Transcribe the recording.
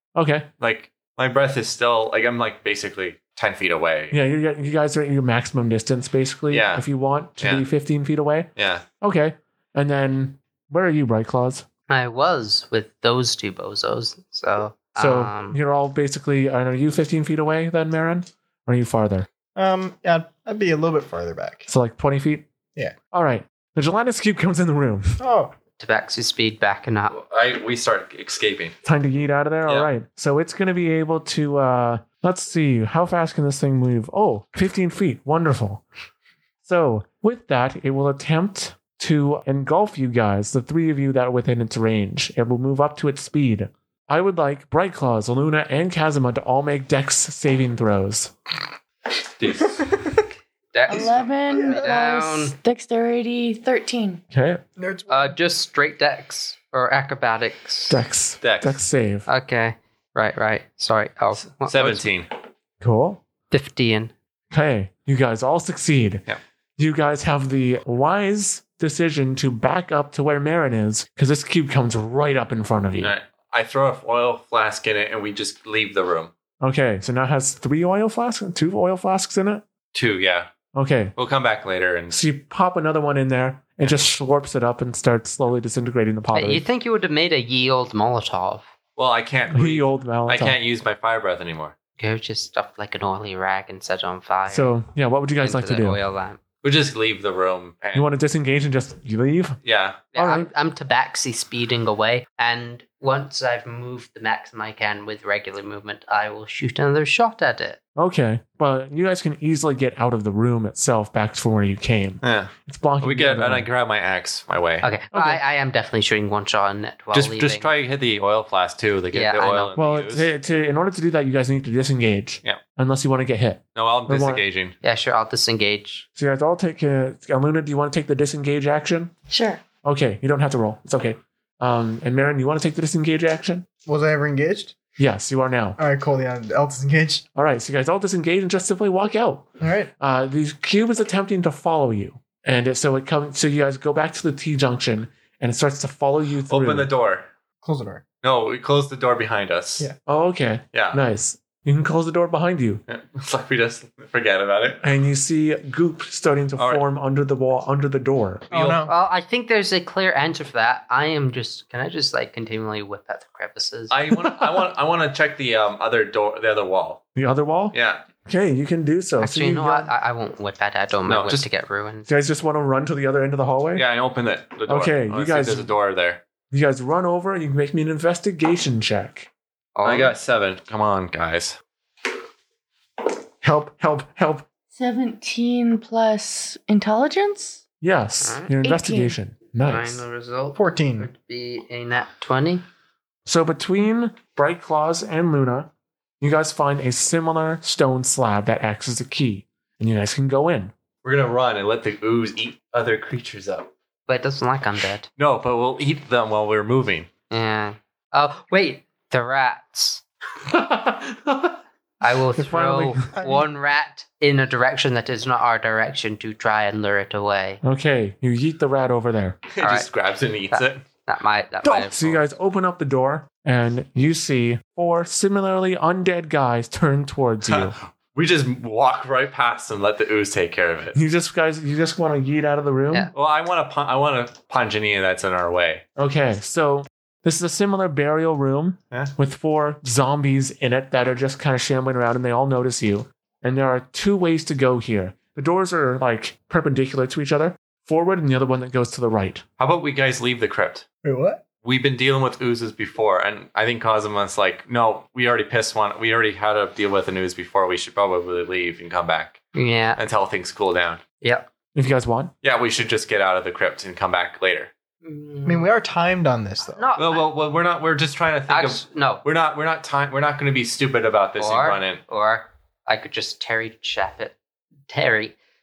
Okay. Like my breath is still like I'm like basically ten feet away. Yeah, you, you guys are at your maximum distance, basically. Yeah. If you want to Yeah. be 15 feet away. Yeah. Okay. And then where are you, Bright Claws? I was with those two bozos, so. So um, you're all basically. and Are you 15 feet away then, Marin? Or are you farther? Um, yeah, I'd, I'd be a little bit farther back. So like 20 feet? Yeah. All right. The gelatinous cube comes in the room. Oh, Tabaxi speed backing up. I we start escaping. Time to yeet out of there. Yeah. All right. So it's going to be able to. Uh, let's see. How fast can this thing move? Oh, 15 feet. Wonderful. So with that, it will attempt to engulf you guys, the three of you that are within its range. It will move up to its speed. I would like Bright Claws, Luna, and Kazuma to all make dex saving throws. Dex. Eleven Put me plus dexterity thirteen. Okay. nerds. Uh, just straight dex or acrobatics. Dex. Dex. Dex save. Okay. Right, right. Sorry. Oh, what- what's- Seventeen. Cool. 15. Okay, you guys all succeed. Yeah. You guys have the wise decision to back up to where Marin is because this cube comes right up in front of you. Alright, I throw a oil flask in it, and we just leave the room. Okay, so now it has three oil flasks, two oil flasks in it. Two, yeah. Okay, We'll come back later and so you pop another one in there and just slurps it up and starts slowly disintegrating the Hey, you pottery. think you would have made a ye old Molotov? Well, I can't. The old Molotov. I can't use my fire breath anymore. Go just stuff like an oily rag and set it on fire. So yeah, what would you guys into like to the do? Oil lamp. We'll just leave the room. And, You want to disengage and just leave? Yeah. Yeah, All I'm, I'm tabaxi speeding away, and once I've moved the maximum I can with regular movement, I will shoot another shot at it. Okay. Well, you guys can easily get out of the room itself back to where you came. Yeah. It's blocking. We the get other and I one. grab my axe my way. Okay, I, I am definitely shooting one shot on it while just leaving. just try to hit the oil flask too. They get Yeah, the I oil. know. and Well, they use. to, to, in order to do that, you guys need to disengage. Yeah. Unless you want to get hit. no, I'm They want- disengaging. Yeah, sure, I'll disengage. So you guys all take. A, Luna, do you want to take the disengage action? Sure. Okay, you don't have to roll. It's okay. Um, and Marin, you want to take the disengage action? Was I ever engaged? Yes, you are now. All right, cool. Yeah, Elton's engaged. All right, so you guys all disengage and just simply walk out. All right. Uh, the cube is attempting to follow you, and it, so it comes. So you guys go back to the T junction, and it starts to follow you through. Open the door. Close the door. No, we close the door behind us. Yeah. Oh, okay. Yeah. Nice. You can close the door behind you, Yeah. It's like we just forget about it. and you see goop starting to All right. form under the wall, under the door. Oh, no. Well, I think there's a clear answer for that. I am just. Can I just, like, continually whip at the crevices? I want. I want. I want to check the um, other door, the other wall. The other wall. Yeah. Okay, you can do so. so Actually, you know got- what? I, I won't whip at it. I don't No, want it just- to get ruined. you guys just want to run to the other end of the hallway. Yeah. I open the, the door. Oh, Okay, I wanna you see guys- if There's a door there. You guys run over. You can make me an investigation check. Oh, I got seven. Come on, guys. Help! Help! Help! 17 plus intelligence? Yes, All right. your 18. investigation. Nice. Final result 14. would be a nat 20. So between Bright Claws and Luna, you guys find a similar stone slab that acts as a key, and you guys can go in. We're gonna run and let the ooze eat other creatures up. But it doesn't like undead. No, but we'll eat them while we're moving. Yeah. Oh, wait. The rats. I will They're throw finally- one rat in a direction that is not our direction to try and lure it away. Okay, you yeet the rat over there. He All just right. grabs it and eats it. That might. That might have So you guys open up the door, and you see four similarly undead guys turn towards you. We just walk right past and let the ooze take care of it. you just guys, you just want to yeet out of the room. Yeah. Well, I want to. Pun- I want to punch any that's in our way. Okay, so this is a similar burial room Yeah. with four zombies in it that are just kind of shambling around and they all notice you. And there are two ways to go here. The doors are like perpendicular to each other, forward and the other one that goes to the right. How about we guys leave the crypt? Wait, what? We've been dealing with oozes before, and I think Cosmos like, no, we already pissed one. We already had to deal with an ooze before. We should probably leave and come back Yeah. until things cool down. Yep. If you guys want. Yeah, we should just get out of the crypt and come back later. I mean, we are timed on this though. not. Well, well, well we're not. We're just trying to think of. Actu- no. We're not. We're not time. We're not going to be stupid about this Or- and run in. Or I could just Terry chap it. Terry.